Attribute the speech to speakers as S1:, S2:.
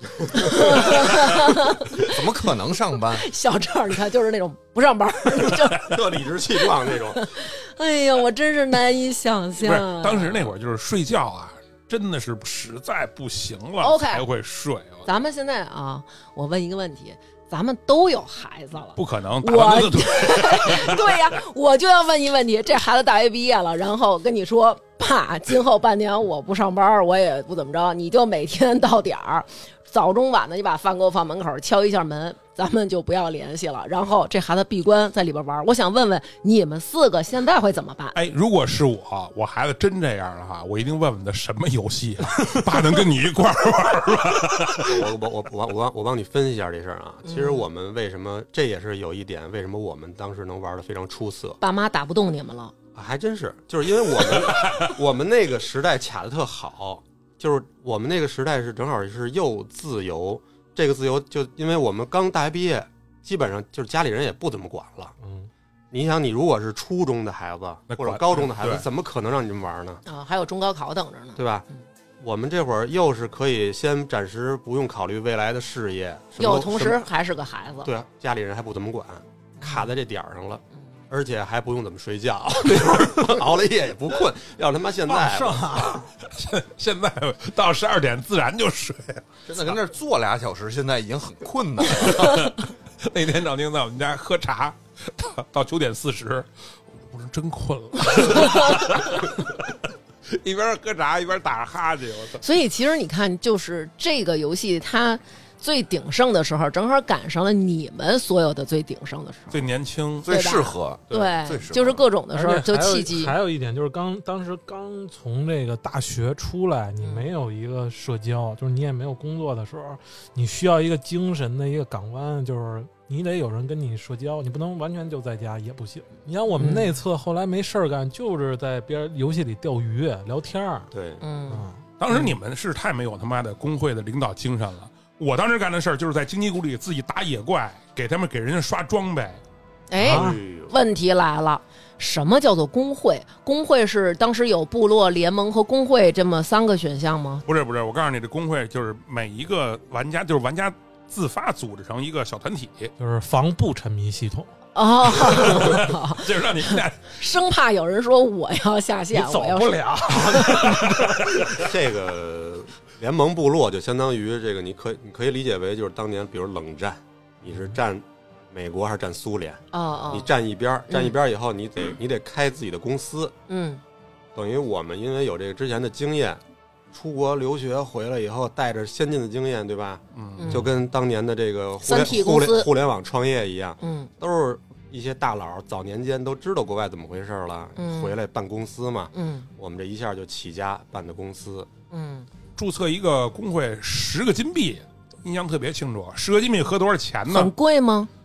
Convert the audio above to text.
S1: 怎么可能上班？
S2: 小赵，你看就是那种不上班，就
S3: 特理直气壮那种，
S2: 哎呀，我真是难以想
S4: 不
S2: 象啊
S4: 是。当时那会儿就是睡觉啊，真的是实在不行了
S2: OK
S4: 才会睡。我
S2: 咱们现在啊，我问一个问题，咱们都有孩子了，
S4: 不可能，
S2: 我
S4: 打完 就
S2: 对呀，我就要问一问题，这孩子大学毕业了，然后跟你说，爸，今后半年我不上班，我也不怎么着，你就每天到点儿，早中晚的，你把饭给我放门口，敲一下门，咱们就不要联系了。然后这孩子闭关在里边玩，我想问问你们四个现在会怎么办？
S4: 哎，如果是我，我孩子真这样的话，我一定问问他什么游戏、啊，爸能跟你一块儿玩。
S3: 我我我我我帮我帮你分析一下这事儿啊。其实我们为什么这也是有一点，为什么我们当时能玩的非常出色，
S2: 爸妈打不动你们了，
S3: 啊还真是就是因为我们我们那个时代卡的特好，就是我们那个时代是正好是又自由，这个自由就因为我们刚大学毕业，基本上就是家里人也不怎么管了。
S5: 嗯，你
S3: 你想，你如果是初中的孩子
S4: 那
S3: 或者
S4: 管
S3: 高中的孩子
S4: 对，
S3: 怎么可能让你们玩呢？
S2: 啊，还有中高考等着呢。
S3: 对吧
S2: 嗯？
S3: 我们这会儿又是可以先暂时不用考虑未来的事业，什么
S2: 有
S3: 都
S2: 同
S3: 什么
S2: 时还是个孩子，
S3: 对，啊家里人还不怎么管，卡在这点儿上了
S2: 嗯，
S3: 而且还不用怎么睡觉，那会儿 熬了夜也不困。要他妈现在，
S4: 现在到十二点自然就睡。
S1: 真的跟那儿坐俩小时，现在已经很困难了。
S4: 那天赵宁在我们家喝茶，到到九点四十，我说真困了， 一边喝茶一边打着哈欠，我操！
S2: 所以其实你看，就是这个游戏它最鼎盛的时候，正好赶上了你们所有的最鼎盛的时候。
S4: 最年轻，
S1: 最
S2: 对吧
S1: 适合，最适合
S2: 就是各种的
S5: 而
S2: 时候
S5: 且
S2: 就
S5: 还有
S2: 契机
S5: 还有一点就是刚当时刚从这个大学出来，你
S2: 嗯
S5: 没有一个社交，就是你也没有工作的时候，你需要一个精神的一个港湾，就是你得有人跟你社交，你不能完全就在家也不行。你像我
S2: 嗯
S5: 们内测后来没事儿干，就是在边儿游戏里钓鱼聊天儿。
S3: 对，
S2: 嗯，
S5: 嗯，
S4: 当时你们是太没有他妈的工会的领导精神了。我当时干的事儿就是在荆棘谷里自己打野怪，给他们给人家刷装备。
S2: 哎，
S5: 啊
S2: 问题来了，什么叫做工会？工会是当时有部落联盟和工会这么三个选项吗？
S4: 不是不是，我告诉你，这工会就是每一个玩家，就是玩家自发组织成一个小 团体，
S5: 就是防不沉迷系统，
S2: 哦，
S4: 就是让你们俩
S2: 生怕有人说我要下
S5: 你
S2: 线，
S5: 走
S2: 哎我要
S5: 不
S2: 是
S5: 了。
S3: 这个联盟部落就相当于这个，你可以你可以理解为就是当年，比如冷战，你是站美国还是站苏联？
S2: 哦
S3: 你
S2: 哦，
S3: 站一边儿，站一边儿以后，你得你得开自己的公司。
S2: 嗯
S3: 等于我们因为有这个之前的经验，出国留学回来以后，带着先进的经验，对吧？
S4: 嗯
S2: 嗯，
S3: 就跟当年的这个互
S2: 三体
S3: 联互
S2: 公司
S3: 联互联网创业一样，
S2: 嗯
S3: 都是一些大佬早年间都知道国外怎么回事儿了，
S2: 嗯
S3: 回来办公司嘛。
S2: 嗯
S3: 我们这一下就起家办的公司，
S2: 嗯，
S4: 注册一个工会十个金币，印象特别清楚。十个金币合多少钱
S2: 很
S4: 呢？
S2: 贵吗？